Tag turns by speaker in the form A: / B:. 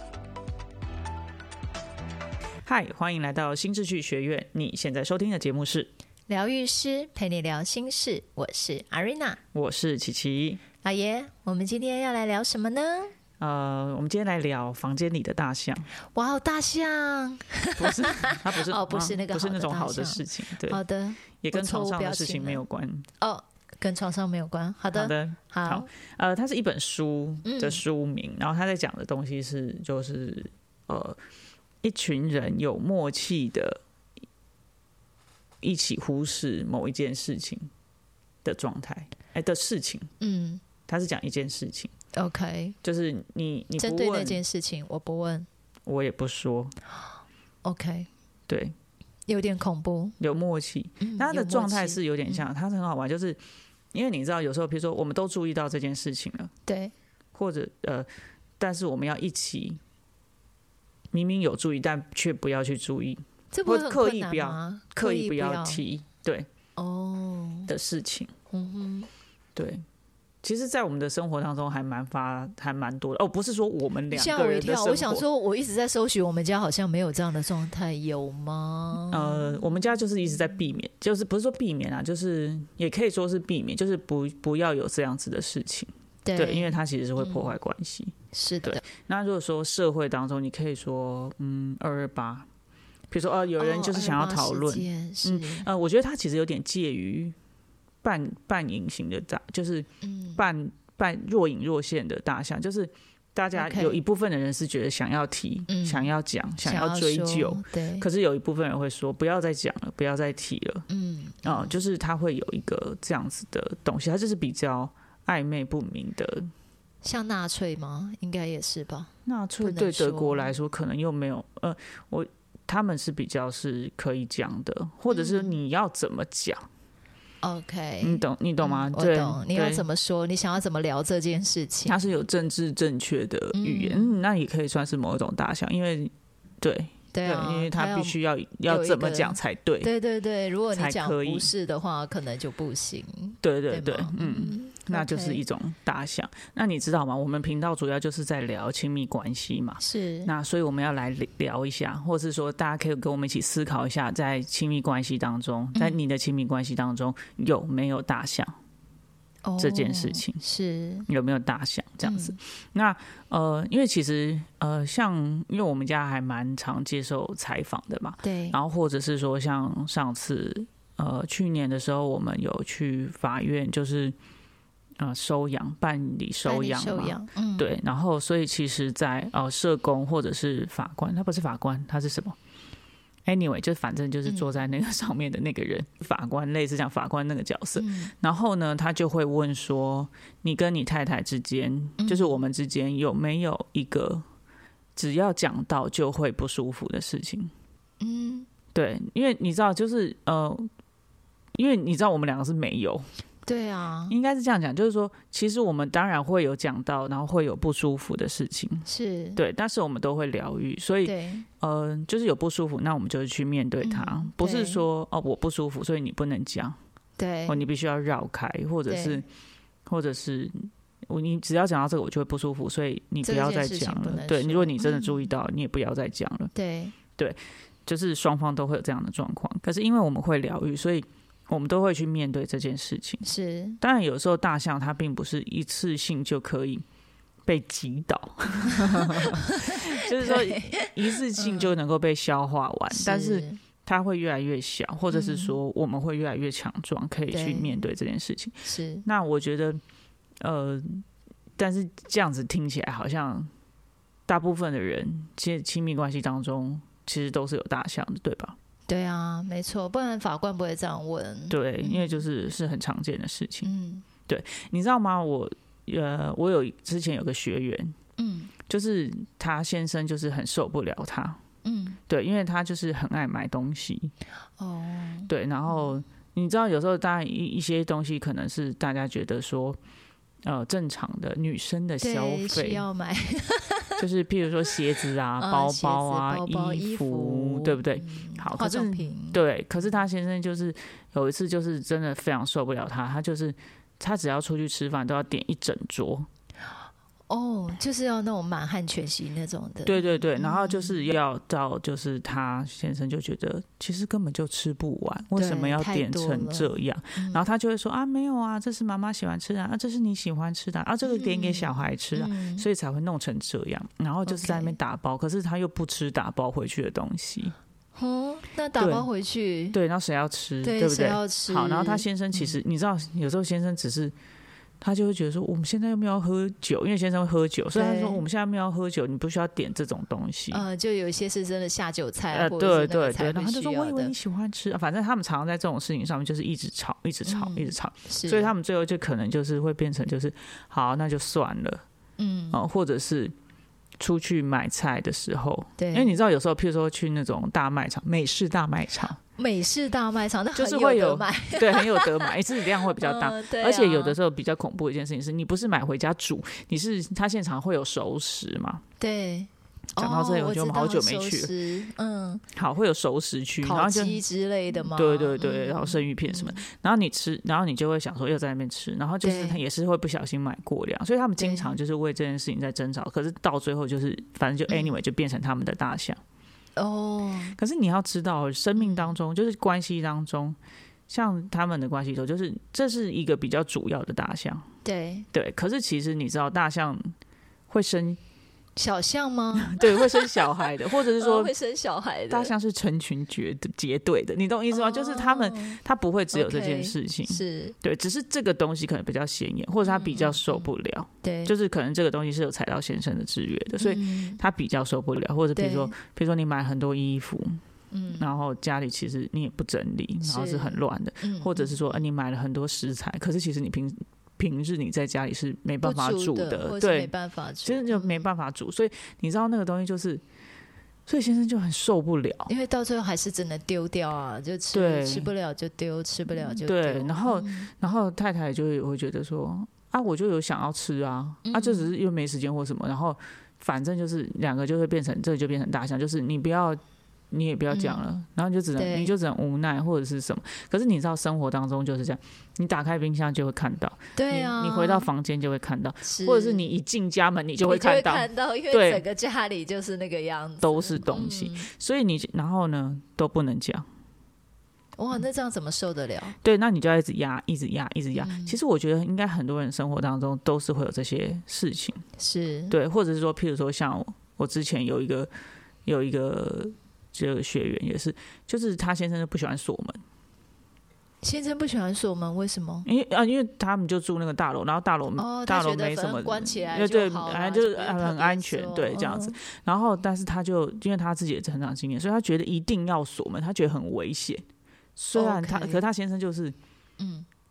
A: 嗨，欢迎来到新秩序学院。你现在收听的节目是，
B: 疗愈师陪你聊心事，我是 Arina
A: 我是琪琪。
B: 老爷，我们今天要来聊什么呢？
A: 呃，我们今天来聊房间里的大象，
B: 哇，哦，大象，
A: 不是，它不是
B: 哦不是
A: 啊
B: 那个
A: 不是
B: 好的
A: 那种
B: 大
A: 好的
B: 象
A: 事情，对，
B: 好的，
A: 也跟
B: 我
A: 床
B: 错误
A: 上的
B: 标
A: 事
B: 记
A: 情没
B: 了
A: 有关。
B: 哦，跟创伤没有关，好
A: 好
B: 的，
A: 的，
B: 好
A: 好呃，它是一本书
B: 嗯
A: 的书名，然后他在讲的东西是就是呃，一群人有默契的一起忽视某一件事情的状态，哎、的事情，
B: 嗯
A: 他是讲一件事情，
B: ，OK，
A: 就是你你
B: 针
A: 不
B: 对那
A: 问，
B: 件事情，我不问
A: 我也不说，
B: ，OK，
A: 对，
B: 有点恐怖，
A: 有默契。
B: 嗯
A: 他的
B: 有默
A: 状态
B: 契嗯
A: 是有点像，他是很好玩，就是因为你知道，有时候比如说我们都注意到这件事情了。
B: 对，
A: 或者呃，但是我们要一起，明明有注意，但却不要去注意，
B: 这不会
A: 或
B: 很
A: 刻
B: 困
A: 意
B: 难
A: 不要
B: 吗？
A: 刻
B: 意
A: 意
B: 不
A: 不要提对
B: 哦，
A: 的事情。
B: 嗯哼，
A: 对，其实，在我们的生活当中还蛮发还蛮多的哦，不是说我们两
B: 吓
A: 个
B: 我一
A: 人的
B: 跳！
A: 生活。
B: 我想说，我一直在搜寻，我们家好像没有这样的状态，有吗？
A: 呃，我们家就是一直在避免，就是不是说避免啊，就是也可以说是避免，就是不不要有这样子的事情。
B: 对嗯
A: 对，因为它其实是会破坏关系。
B: 是的，
A: 那如果说社会当中，你可以说，嗯，二二八，比如说，呃，有
B: 哦
A: 人就是想要讨论，
B: 嗯，是
A: 呃，我觉得它其实有点介于半半隐形的大，就是
B: 嗯，
A: 半半若隐若现的大象，就是大家
B: OK
A: 有一部分的人是觉得想要提、
B: 嗯
A: 想要讲、想
B: 要
A: 要追
B: 说
A: 究，，
B: 对，
A: 可是有一部分人会说不要再讲了，不要再提了
B: 嗯，
A: 啊、就是他会有一个这样子的东西，它就是比较暧昧不明的。
B: 像纳粹吗？应该也是吧。
A: 纳粹
B: 能
A: 对德
B: 说
A: 国来说可能又没有，呃，我他们是比较是可以讲的，或者是
B: 嗯
A: 你要怎么讲，
B: OK，
A: 你懂你懂吗？
B: 嗯我
A: 对，
B: 懂。你要
A: 对
B: 怎么说？你想要怎么聊这件事情？
A: 它是有政治正确的语言，
B: 嗯
A: 嗯那也可以算是某一种大象，因为对
B: 对啊，
A: 因为
B: 还
A: 它
B: 有
A: 必。须要要怎么讲才对，
B: 对对对，如果你
A: 才
B: 讲
A: 可以
B: 不是的话，可能就不行。
A: 对对对
B: 吗，
A: 嗯，那就是一
B: OK
A: 种大象。那你知道吗？我们频道主要就是在聊亲密关系嘛，
B: 是
A: 那所以我们要来聊一下，或是说大家可以跟我们一起思考一下，在亲密关系当中，在
B: 嗯
A: 你的亲密关系当中有没有大象这件事
B: 哦
A: 情？
B: 是
A: 有没有大象这样子？
B: 嗯
A: 那呃，因为其实呃，像因为我们家还蛮常接受采访的嘛，
B: 对，
A: 然后或者是说像上次呃去年的时候，我们有去法院就是呃收养办理收
B: 那你
A: 养
B: 收
A: 嘛，
B: 养，嗯，
A: 对，然后所以其实在，呃社工或者是法官，他不是法官，他是什么？Anyway，就反正就是坐在那个上面的那个人，法官类似讲法官那个角色。
B: 嗯
A: 然后呢，他就会问说，你跟你太太之间，
B: 嗯
A: 就是我们之间有没有一个只要讲到就会不舒服的事情？
B: 嗯，
A: 对，因为你知道，就是呃，因为你知道我们两个是没有，
B: 对啊，
A: 应该是这样讲，就是说，其实我们当然会有讲到，然后会有不舒服的事情。
B: 是，
A: 对，但是我们都会疗愈，所以
B: 对，
A: 呃，就是有不舒服，那我们就去面对它，
B: 嗯
A: 不是
B: 对
A: 说哦我不舒服，所以你不能讲，
B: 对，
A: 哦你必须要绕开，或者
B: 对
A: 是或者是我你只要讲到这个我就会不舒服，所以你不
B: 这
A: 要
B: 件
A: 再
B: 事情
A: 讲
B: 不
A: 了。
B: 能
A: 对，
B: 说嗯
A: 如果你真的注意到，你也不要再讲了，
B: 对，
A: 就是双方都会有这样的状况。可是因为我们会疗愈，所以我们都会去面对这件事情。
B: 是，
A: 当然，有时候大象它并不是一次性就可以被击倒， 就是说一次
B: 嗯
A: 性就能够被消化完，但是它会越来越小，或者是说我们会越来越强壮，可以去
B: 嗯对
A: 面对这件事情。
B: 是
A: 那我觉得，呃，但是这样子听起来好像大部分的人，其实亲密关系当中其实都是有大象的，对吧？
B: 对啊，没错，不然法官不会这样问。
A: 对，因为
B: 嗯
A: 就是是很常见的事情。
B: 嗯，
A: 你知道吗？我呃，我有之前有个学员，
B: 嗯
A: 就是她先生就是很受不了她，
B: 嗯，
A: 对，因为她就是很爱买东西，
B: 哦，
A: 对，然后你知道有时候大家一一些东西可能是大家觉得说。呃，正常的女生的消
B: 对，需
A: 费，
B: 要买
A: 就是譬如说鞋子 啊、
B: 啊
A: 包
B: 鞋子
A: 包啊、
B: 包包
A: 衣
B: 衣
A: 服
B: 服，
A: 对不对？
B: 嗯
A: 好
B: 化
A: 可是
B: 妆品，
A: 对，可是她先生就是有一次就是真的非常受不了她，她就是她只要出去吃饭都要点一整桌，
B: 哦，就是要那种满汉全席那种的，嗯
A: 对对对，然后就是要到就是她先生就觉得其实根本就吃不完，为什么
B: 对
A: 要
B: 太
A: 点
B: 多
A: 成
B: 了
A: 这样？
B: 嗯，
A: 然后她就会说啊没有啊，这是妈妈喜欢吃的啊，啊这是你喜欢吃的啊，啊这个点给小孩吃啊。
B: 嗯
A: 所以才会弄成这样，然后就是在那边
B: OK
A: 打包可是她又不吃打包回去的东西，
B: 哦，那打
A: 对
B: 包回去，
A: 对，那谁要吃，
B: 对
A: 不
B: 谁
A: 对？
B: 要吃？嗯
A: 好，然后他先生其实、你知道，有时候先生只是他就会觉得说，我们现在又没有要喝酒，因为先生会喝酒，所以他说
B: 对
A: 我们现在没有要喝酒，你不需要点这种东西。
B: 呃，就有一些是真的下酒菜啊，
A: 呃，
B: 或
A: 对
B: 者是
A: 对
B: 那
A: 对，
B: 个才
A: 然后
B: 会
A: 他就
B: 需
A: 说：“我
B: 要
A: 以为
B: 的
A: 你，喜欢吃啊。”反正他们常常在这种事情上面就是一直吵，一直吵，一直
B: 嗯
A: 吵，所
B: 所
A: 以他们最后就可能就是会变成就是好，那就算了
B: 嗯，
A: 啊、呃或者是出去买菜的时候，
B: 对，
A: 因为你知道有时候譬如说去那种大卖场，美式大卖 场，
B: 美式大卖场那
A: 就是
B: 很
A: 会
B: 有
A: 有
B: 得买
A: 对，很有得买，一次量会比较大。
B: 嗯对啊
A: 而且有的时候比较恐怖的一件事情是，你不是买回家煮，你是它现场会有熟食嘛？
B: 对。
A: 讲到这里
B: 哦
A: 我觉得我们好久没去了
B: 知道熟食嗯，
A: 好，会有熟食区，然
B: 烤
A: 后就
B: 鸡之类的吗？
A: 对对对，
B: 嗯
A: 然后生鱼片什么的，然后你吃，然后你就会想说又在那边吃，然后就是
B: 对
A: 他也是会不小心买过量，所以他们经
B: 对
A: 常就是为这件事情在争吵，可是到最后就是反正就
B: 嗯
A: anyway 就变成他们的大象。
B: 哦，
A: 可是你要知道，生命当中就是关系当中，像他们的关系中，就是这是一个比较主要的大象，
B: 对，
A: 对。可是其实你知道，大象会生
B: 小 象吗？
A: 对，会生小孩的，或者是
B: 哦
A: 说
B: 会生小孩的，
A: 大象是成群结队结队的，你懂我意思吗？就是他们
B: 哦
A: 他不会只有这件
B: OK，
A: 事情，
B: 是
A: 对，只是这个东西可能比较显眼，或者他比较
B: 嗯
A: 受不了，
B: 对，
A: 就是可能这个东西是有踩到先生的制约的，所以。
B: 以
A: 他比较受不了，或者比如说
B: 嗯对，
A: 比如说你买很多衣服，
B: 嗯
A: 然后家里其实你也不整理，然后是
B: 是
A: 很乱的，
B: 嗯
A: 或者是说、呃你买了很多食材，可是其实你平平日你在家里是没办法
B: 不
A: 煮
B: 的，或是
A: 对
B: 没，办法煮，
A: 其实就没
B: 嗯，
A: 办法煮，所以你知道那个东西就是，所以先生就很受不了，
B: 因为到最后还是只能丢掉啊，就吃
A: 对
B: 吃不了就丢，吃不了就丢
A: 对，然后
B: 嗯
A: 然后太太就也会觉得说啊，我就有想要吃啊，啊，就
B: 嗯
A: 只是又没时间或什么，然后反正就是两个就会变成，这就变成大象，就是你不要。你也不要讲了，然后你就只能
B: 嗯对
A: 你就只能无奈或者是什么。可是你知道生活当中就是这样，你打开冰箱就会看到，
B: 对啊，
A: 你你回到房间就会看到，
B: 是
A: 或者是你一进家门你就会
B: 你就会
A: 看到，
B: 看到，因
A: 对
B: 为整个家里就是那个样子，
A: 都是东西。所以你然后呢都不能讲，
B: 嗯哇，那这样怎么受得了？
A: 对，那你就要一直压，一直压，一直压。
B: 嗯
A: 其实我觉得应该很多人生活当中都是会有这些事情，
B: 嗯是，
A: 对，或者是说，譬如说像我我之前有一个有一个这个学员也是，就是他先生就不喜欢锁门，
B: 先生不喜欢锁门，为什么？
A: 因为啊，因为他们就住那个大楼，然后大楼、
B: 哦，
A: 嗯大
B: 他
A: 楼
B: 觉得
A: 没
B: 反
A: 什
B: 正
A: 么
B: 关起来
A: 对对，
B: 好
A: 哎
B: 啦，
A: 就是
B: 不用
A: 啊
B: 特
A: 很
B: 别
A: 安全
B: 说，
A: 对，这样子
B: 嗯。
A: 然后，但是他就因为他自己的成长经验，所以他觉得一定要锁门，他觉得很危险。虽然他
B: OK
A: 可是他先生就是
B: 嗯，